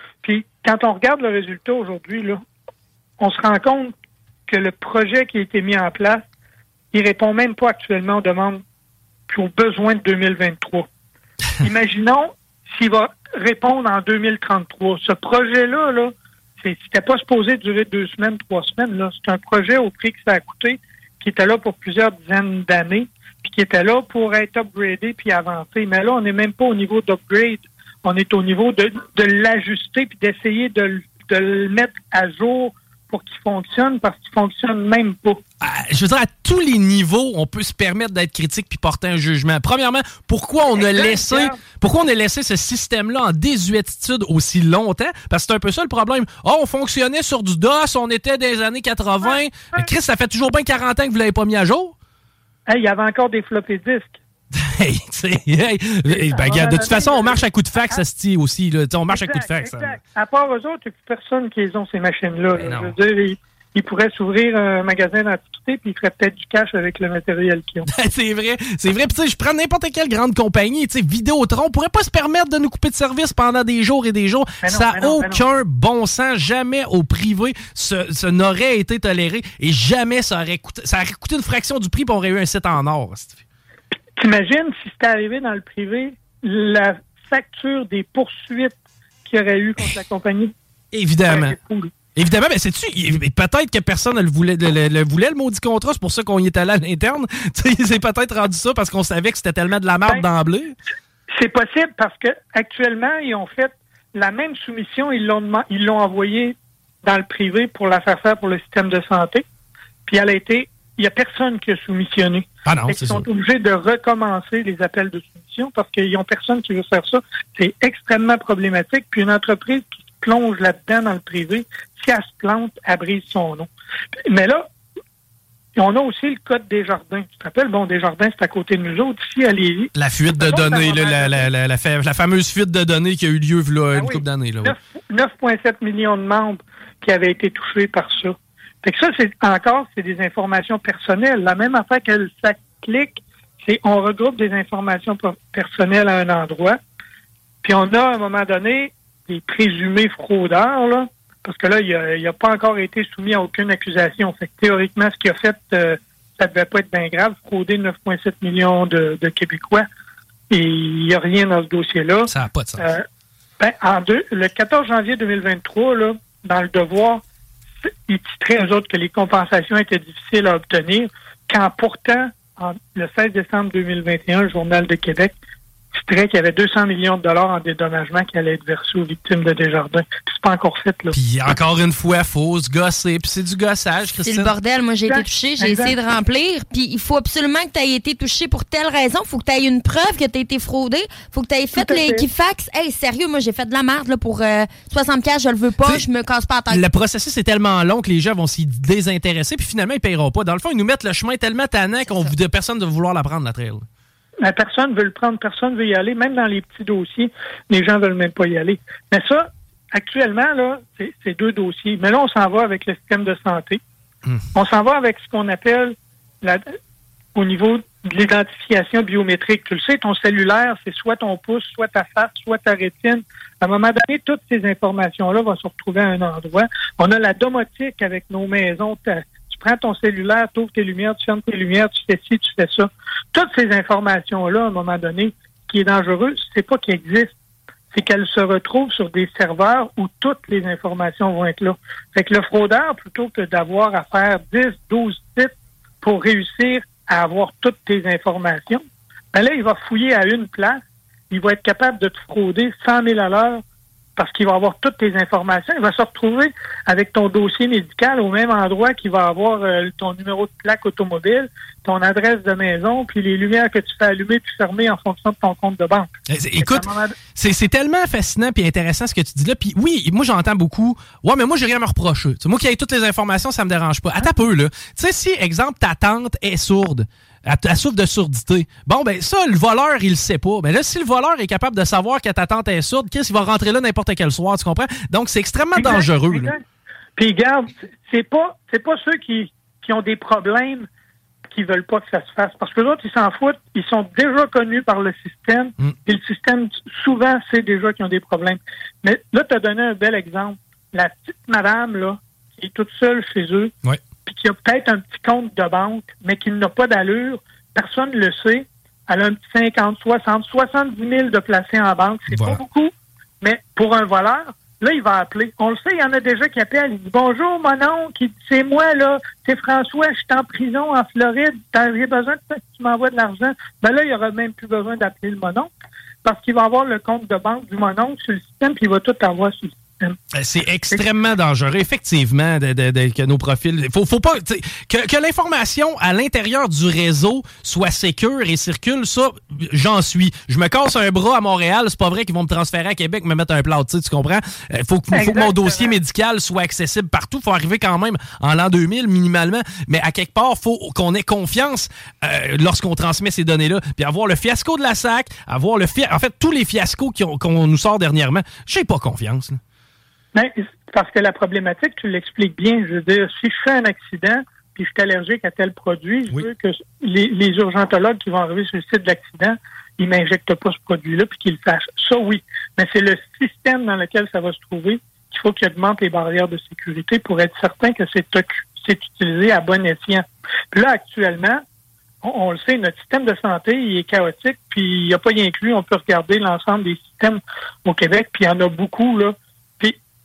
Puis, quand on regarde le résultat aujourd'hui, là, on se rend compte que le projet qui a été mis en place, il répond même pas actuellement aux demandes aux besoins de 2023. Imaginons s'il va répondre en 2033. Ce projet-là, là, c'était pas supposé durer deux semaines, trois semaines. Là. C'est un projet au prix que ça a coûté, qui était là pour plusieurs dizaines d'années, puis qui était là pour être upgradé puis avancer. Mais là, on n'est même pas au niveau d'upgrade. On est au niveau de, de l'ajuster puis d'essayer de, de, le mettre à jour pour qu'il fonctionne parce qu'il fonctionne même pas. je veux dire, à tous les niveaux, on peut se permettre d'être critique puis porter un jugement. Premièrement, pourquoi on a laissé, pourquoi on a laissé ce système-là en désuétitude aussi longtemps? Parce que c'est un peu ça le problème. Oh, on fonctionnait sur du DOS, on était des années 80. Mais Chris, ça fait toujours bien 40 ans que vous l'avez pas mis à jour. il y avait encore des floppy disques. Hey, hey, ben, de toute façon, on marche à coup de fax, ça se aussi. Là. On marche à coup de fax. À part eux autres, il n'y a personne qui ont ces machines-là. Ben Je veux dire, ils, pourraient s'ouvrir un magasin d'antiquité puis ils feraient peut-être du cash avec le matériel qu'ils ont. c'est vrai, c'est vrai. Puis je prends n'importe quelle grande compagnie, tu sais, Vidéotron, pourrait pas se permettre de nous couper de service pendant des jours et des jours. Ben ça n'a aucun bon sens. Jamais au privé, ce, n'aurait été toléré et jamais ça aurait coûté, ça aurait coûté une fraction du prix pour on aurait eu un site en or. T'imagines si c'était arrivé dans le privé, la facture des poursuites qu'il y aurait eu contre la compagnie? Évidemment. Évidemment, mais c'est-tu, peut-être que personne ne le voulait, le, voulait, le maudit contrat, c'est pour ça qu'on y est allé à l'interne. C'est peut-être rendu ça parce qu'on savait que c'était tellement de la merde ben, d'emblée. C'est possible parce que actuellement, ils ont fait la même soumission, ils l'ont ils l'ont envoyée dans le privé pour la faire faire pour le système de santé. Puis elle a été il n'y a personne qui a soumissionné. Ah non, Ils sont obligés de recommencer les appels de soumission parce qu'ils n'ont personne qui veut faire ça. C'est extrêmement problématique. Puis une entreprise qui plonge là-dedans dans le privé, si elle se plante, elle brise son nom. Mais là, on a aussi le code des jardins. Tu te rappelles, bon, des jardins, c'est à côté de nous autres, ici à Lévis. La fuite de données, la, la, la, la, fameuse fuite de données qui a eu lieu là, ben une couple d'années. 9,7 millions de membres qui avaient été touchés par ça. Fait que ça, c'est encore, c'est des informations personnelles. La même affaire que ça clique, c'est on regroupe des informations personnelles à un endroit. Puis on a, à un moment donné, des présumés fraudeurs, là, parce que là, il n'a pas encore été soumis à aucune accusation. Fait que théoriquement, ce qu'il a fait, euh, ça devait pas être bien grave, frauder 9,7 millions de, Québécois. Et il n'y a rien dans ce dossier-là. Ça n'a pas de sens. Euh, ben, en deux, le 14 janvier 2023, là, dans le devoir, ils titraient, eux autres, que les compensations étaient difficiles à obtenir, quand pourtant, le 16 décembre 2021, le Journal de Québec titrait qu'il y avait 200 millions de dollars en dédommagement qui allaient être versés aux victimes de Desjardins. c'est pas encore fait, là. Puis encore une fois, faut se gosser. Puis c'est du gossage, C'est le bordel. Moi, j'ai été touché, j'ai essayé de remplir. Puis il faut absolument que tu aies été touché pour telle raison. faut que tu aies une preuve que tu as été fraudé. faut que tu aies fait l'équifax. Hey, sérieux, moi, j'ai fait de la merde là, pour 60 euh, je le veux pas, je me casse pas la tête. Le processus est tellement long que les gens vont s'y désintéresser, puis finalement, ils paieront pas. Dans le fond, ils nous mettent le chemin tellement tannant qu'on personne de vouloir la prendre, la trail. Personne veut le prendre, personne veut y aller. Même dans les petits dossiers, les gens veulent même pas y aller. Mais ça, actuellement, là, c'est deux dossiers. Mais là, on s'en va avec le système de santé. Hmm. On s'en va avec ce qu'on appelle la, au niveau de l'identification biométrique. Tu le sais, ton cellulaire, c'est soit ton pouce, soit ta face, soit ta rétine. À un moment donné, toutes ces informations-là vont se retrouver à un endroit. On a la domotique avec nos maisons prends ton cellulaire, tu ouvres tes lumières, tu fermes tes lumières, tu fais ci, tu fais ça. Toutes ces informations-là, à un moment donné, qui est dangereux, c'est pas qu'elles existent. C'est qu'elles se retrouvent sur des serveurs où toutes les informations vont être là. Fait que le fraudeur, plutôt que d'avoir à faire 10, 12 sites pour réussir à avoir toutes tes informations, ben là, il va fouiller à une place, il va être capable de te frauder 100 000 à l'heure parce qu'il va avoir toutes tes informations. Il va se retrouver avec ton dossier médical au même endroit qu'il va avoir euh, ton numéro de plaque automobile, ton adresse de maison, puis les lumières que tu fais allumer puis fermer en fonction de ton compte de banque. Eh, écoute, c'est tellement fascinant puis intéressant ce que tu dis là. Puis oui, moi j'entends beaucoup. Ouais, mais moi j'ai rien à me reprocher. moi qui ai toutes les informations, ça me dérange pas. Attends peu là. Tu sais si exemple ta tante est sourde, elle, souffre de surdité. Bon, ben ça, le voleur, il le sait pas. Mais ben là, si le voleur est capable de savoir que ta tante est sourde, qu'est-ce qu'il va rentrer là n'importe quel soir, tu comprends? Donc, c'est extrêmement dangereux. Puis, regarde, c'est pas, c'est pas ceux qui, qui ont des problèmes qui veulent pas que ça se fasse. Parce que les autres, ils s'en foutent. Ils sont déjà connus par le système. Mm. Et le système, souvent, sait déjà qu'ils ont des problèmes. Mais là, tu as donné un bel exemple. La petite madame, là, qui est toute seule chez eux, ouais qui a peut-être un petit compte de banque, mais qui n'a pas d'allure, personne ne le sait. Elle a un petit 50, 60, 70 000 de placés en banque. C'est pas beaucoup, mais pour un voleur, là, il va appeler. On le sait, il y en a déjà qui appellent. Il dit Bonjour, mon oncle, c'est moi, là, c'est François, je suis en prison en Floride, j'ai besoin que tu m'envoies de l'argent. Ben là, il n'y aura même plus besoin d'appeler le mononcle parce qu'il va avoir le compte de banque du mononcle sur le système, puis il va tout avoir sur le système. Euh, c'est extrêmement dangereux, effectivement, de, que nos profils. Faut, faut pas que, que l'information à l'intérieur du réseau soit sécure et circule. Ça, j'en suis. Je me casse un bras à Montréal, c'est pas vrai qu'ils vont me transférer à Québec, me mettre un plat, tu comprends? Il euh, faut, faut que mon dossier médical soit accessible partout. Faut arriver quand même en l'an 2000 minimalement, mais à quelque part, faut qu'on ait confiance euh, lorsqu'on transmet ces données-là, puis avoir le fiasco de la SAC, avoir le en fait tous les fiascos qu'on nous sort dernièrement. J'ai pas confiance. Ben, parce que la problématique, tu l'expliques bien. Je veux dire, si je fais un accident, puis je suis allergique à tel produit, je veux que les, urgentologues qui vont arriver sur le site de l'accident, ils m'injectent pas ce produit-là, puis qu'ils le sachent. Ça, oui. Mais c'est le système dans lequel ça va se trouver qu'il faut qu'il augmente les barrières de sécurité pour être certain que c'est utilisé à bon escient. Puis là, actuellement, on, le sait, notre système de santé, il est chaotique, puis il n'y a pas rien inclus. On peut regarder l'ensemble des systèmes au Québec, puis il y en a beaucoup, là.